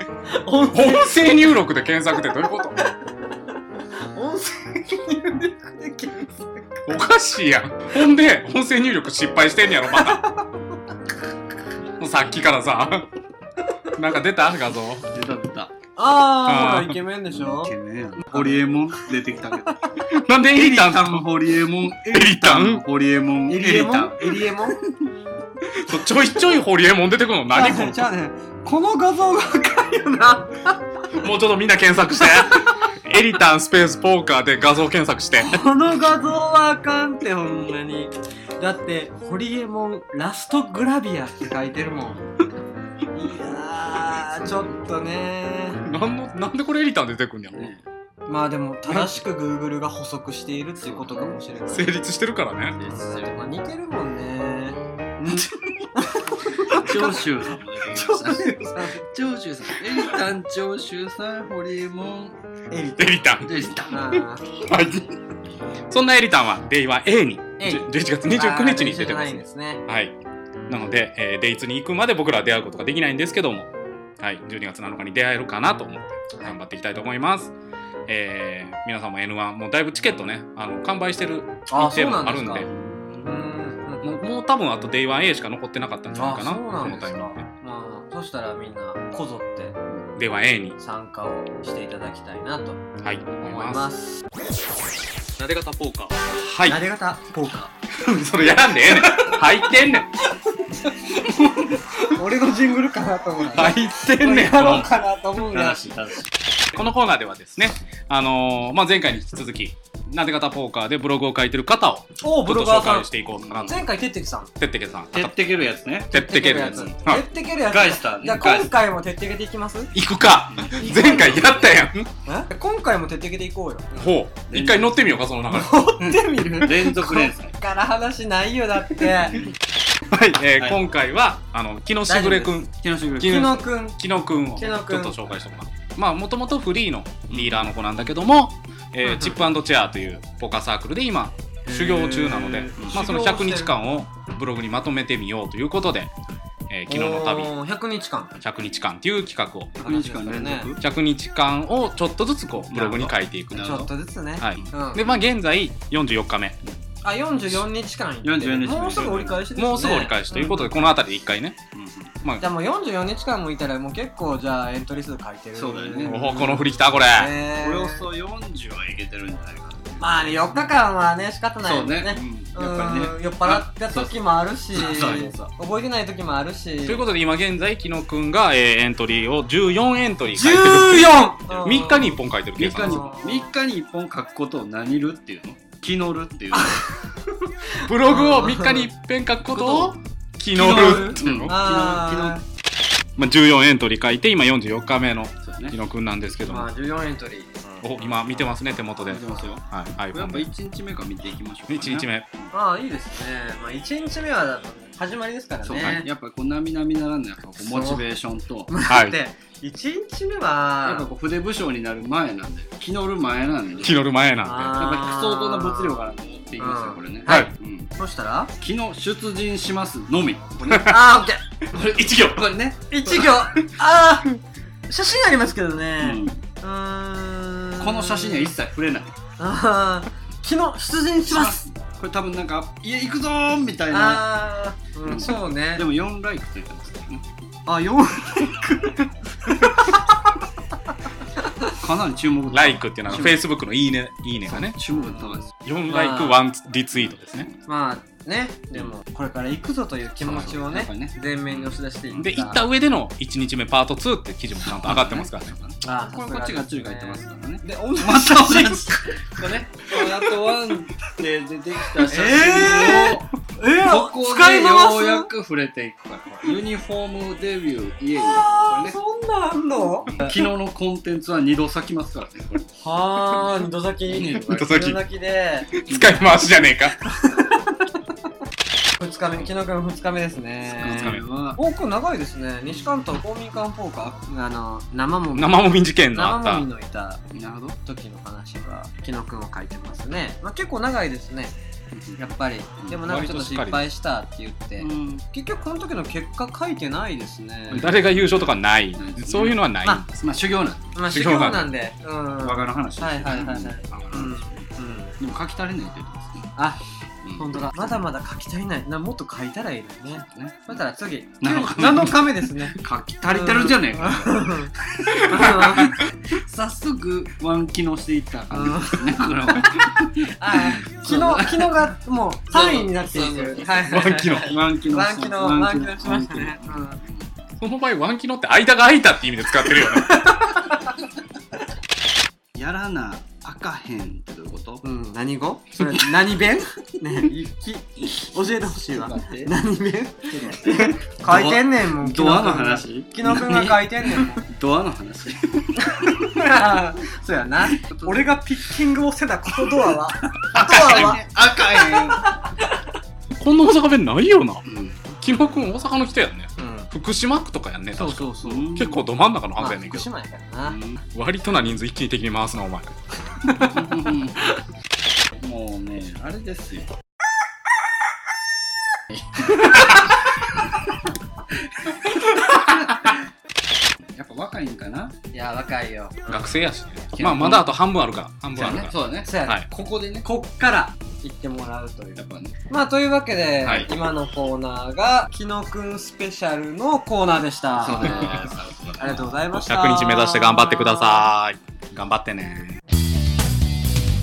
音声音声入力で検索ってどういうこと音声入力で検索おかしいやんほんで音声入力失敗してんやろまたもうさっきからさなんか出た画像出た出た。ああ、ほあーら、イケメンでしょイケメンやなホリエモン出てきたけど。なんでエリタン エリホリエモン。エリタンホリエモン。エリエモンエリエモンそうちょいちょいホリエモン出てくるの何このじゃあね、この画像が赤いよな。もうちょっとみんな検索して。 エリタンスペースポーカーで画像検索して。この画像はあかんって、ほんまに。だって、ホリエモンラストグラビアって書いてるもん。いやー、ちょっとねなんの、なんでこれエリタン出てくんやろねまあでも、正しく Google が補足しているっていうことかもしれない。成立してるからね。ですまあ似てるもんね。長州さんも出てきましたね。エ長州さん。エリタン、長州さん、ホリエモン。リエリタン。エリタン。あ はい。そんなエリタンは Day1A に、 A 11月29日に出てまないすん。ですね。はい。なので、えー、デイツに行くまで僕らは出会うことができないんですけども、はい、12月7日に出会えるかなと思って頑張っていきたいと思います。えー、皆さんも N1、もうだいぶチケットね、あの完売してるあ、そ日う程なんもあでるすんか。で、うーんもうもう多分あと Day1A しか残ってなかったんじゃないかな、あそうなんこでのすかタイミングで。まあ、そしたらみんなこぞってでは A に、参加をしていただきたいなとはい、思い思いま。ますす。なで方ポーカー。はいな。で方ポーカ それやらんでええねん。入ってんねん。ー。俺のジングルかなと思う。入ってんねん。やろうかなと思うんだ正。しい、正しい。このコーナーではですね、あのーまあ、前回に引き続き、なで方ポーカーでブログを書いてる方を、おちょブっとロガーさ紹介んし。ていこうかなと。前回てってきさん。てってけさん。てってけるやつね。てってけるやつ。てはいってけるやつ。ガイスターねじゃあガイ今ス回もてってけていきます行くか。前回やったやん。え今回もてってけていこうよ。ほう。一回乗ってみようか、その流 れ。は乗ってみる連続連載。から話ないよだって。い。えはーい今回は、あの、木下ぐれくん、木下木木野くん。木野くんを木ち野ょっくんと紹介してもらう。まあ、もともとフリーのリーダーの子なんだけども、うんえうんーチップチェアというポカサークルで今、修行中なので、まあ、その100日間をブログにまとめてみようということで、えー昨日の旅おー100日間。 100日間っていう企画を100日間連続100日間をちょっとずつこうブログに書いていくなちるょほどっとずつね。はいうんでまあ現在44日目あ、44日間行って44日間もうすぐ折り返しですね。もうすぐ折り返しということでこの辺りで1回ねまじゃあもう44日間もいたらもう結構じゃあエントリー数書いてる。そうだよねあうんおおこの振りきたこれねおよそ40はいけてるんじゃないかな。まあね、4日間はね、仕方ないそうでねす。ね。うんやっぱりね。うん酔っ払った時もあるし、そうそうそう覚えてない時もあるし。ということで今現在紀野くんが、えーエントリーを14エントリー書いてる 14! 3日に1本書いてる計3日算にです3日に1本書くことを何るっていうの気乗るっていうブログを3日に1遍書くことを昨日昨日るっていうの、あまあ、14エントリー書いて今44日目の昨日昨日そう紀ね野くんなんですけーどまもあ14エントリー。お今見てますね手元で見てますよはいやっ iPhone ぱで1日目から見ていきましょうかね1日目まあいいですね。まあ1日目は始まりですからそうかね。やっぱこう並々ならぬやっぱこうモチベーションとはいで、1日目やっぱは、こう筆武将になる前なんで気乗る前なん昨で日の前なんやっぱ相当な物量が。があると思っていきますうよんこれねはいうんそしたら昨日出陣しますのみこれねあー、オッケーで1行これね一行あー写真ありますけどうんねうーんこの写真には一切触れないあー昨日出陣しますこれ多分なんか家行くぞーみたいなああ、うん、そうねでも4ライクついてますねあ四かなり注目度ライクっていうのは Facebook のいいねいいねがね注目度高いです4ライク1リツイートですねまあねでもこれから行くぞという気持ちをやっねぱりね前面に押し出していったで行った上での1日目パート2って記事もちゃんと上がってますからねあーこれこっちがっちり書いてますからねで同じまた同じえこれねあとワンで出てきた 写え真をー、ここ使でい回すようやく触れていくからユニフォームデビュー家にこあれーねそんなんあんの昨日のコンテンツは2度咲きますからねこれはあ二度咲き二度咲き二度咲きで 使い回しじゃねえか二日目昨日から二日目ですね二日目は多く長いですね西関東公民館フォーカーあの生もみ生もみ事件のあっ生もみたのいたなるほど時の話が紀野くんは書いてますね、まあ、結構長いですねやっぱりでもなんかちょっと失敗したって言って、うん結局この時の結果書いてないですね誰が優勝とかないそういうのはないままあ修行なんでまあ修修行行ななんでうん我がの話ですはいはいはいはい我がのうんうん話でも書き足りないって言ってますねあ本当だまだまだ書き足りないなもっと書いたらいいのにねねまた次七日目7日目ですね書き足りてるんじゃねえかか早速ワン機能していった感じですねこれは昨日昨日がもう3位になっていそうそうるそうはいはいはいワン 機能ワンワン機能しまキしたノワンキノしましたねその場合ワンキノって間が空いたって意味で使ってるよねやらなあかへんってどういうことうんうん何語それ何弁 ねき教えてほしいわちょっと待って何弁ちょっと待って書いてんねんもんドアの話キノ君が書いてんねんもんドアの話 そうやな俺がピッキングをせたこのドアはドアはあかこんな大阪弁ないよなへん、うん、キノ君大阪の人やんね うん福島区とかやんねそう確かそうそう結構ど真ん中のはまずあやねんけ福島ど、やからな割とな人数一気に敵に回すなお前うんもうね、あれですよ。 やっぱ若いんかないや若いよ学生やしねいやまあまだあと半分あるか半分あるかそうだね。そうやね、はいここでね、こっから行ってもらうというやっぱね、まあというわけで、はい今のコーナーが「きのくんスペシャル」のコーナーでしたそうあですりがとうございました100日目指して頑張ってください頑張ってねい